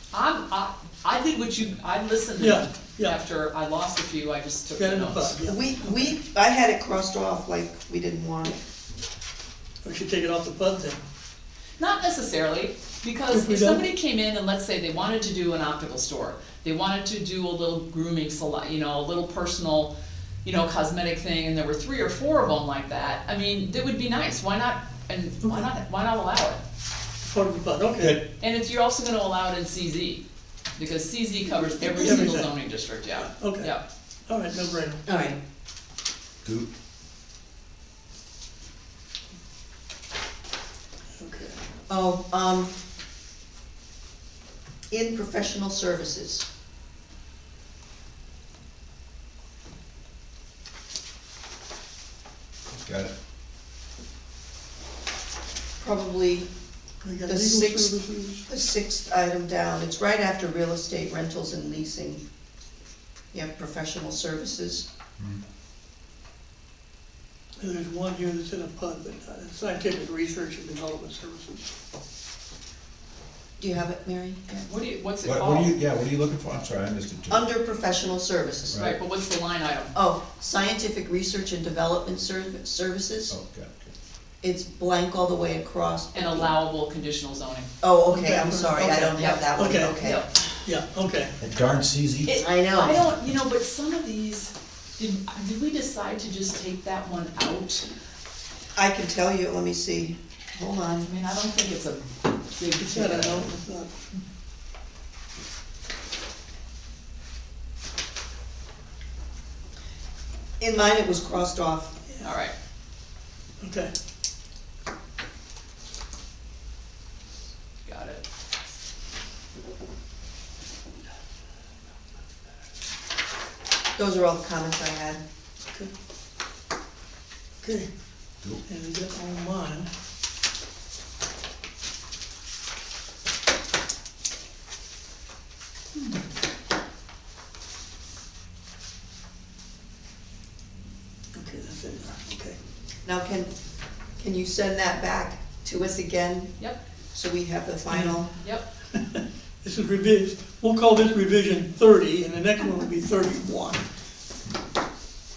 I'm, I, I did what you, I listened. Yeah, yeah. After I lost a few, I just took Got the in a pub, notes. yeah. We, we, I had it crossed off like we didn't want it. We should take it off the pub then. Not necessarily, because If we if don't- somebody came in and let's say they wanted to do an optical store, they wanted to do a little grooming salon, you know, a little personal, you know, cosmetic thing, and there were three or four of them like that, I mean, that would be nice, why not, and why not, why not allow it? Part of the pub, okay. Good. And if you're also gonna allow it in CZ, because CZ covers every single Everything. zoning district, yeah, Okay. yeah. All right, no brainer. All right, Goop. Okay. oh, um, in professional services. Got it. probably We got The legal sixth- services. the sixth item down, it's right after real estate rentals and leasing. You have professional services, And There's one here that's in a pub, but uh, scientific research and development services. do you have it, Mary? What do you, what's it What, what called? are you, yeah, what are you looking for? I'm sorry, I missed it too. Under professional services, Right, but what's the line item? oh, scientific research and development serv- services, Oh, got it, got it's blank all the way across. And allowable conditional zoning. Oh, okay, I'm sorry, I don't Okay, have that one, okay. okay. Yep. Yeah, okay. it. That darn CZ. I know. I don't, you know, but some of these, did, did we decide to just take that one out? I can tell you, let me see, hold on, I mean, I don't think it's a big It's not, I deal. don't, it's not. in mine it was crossed off, All right, Okay, got it. those are all the comments I had. okay. Okay, Goop. and we got all mine. Hmm. Okay, that's it, okay. Now, can, can you send that back to us again, Yep, so we have the final? yep, This is revision, we'll call this revision thirty, and the next one will be thirty-one.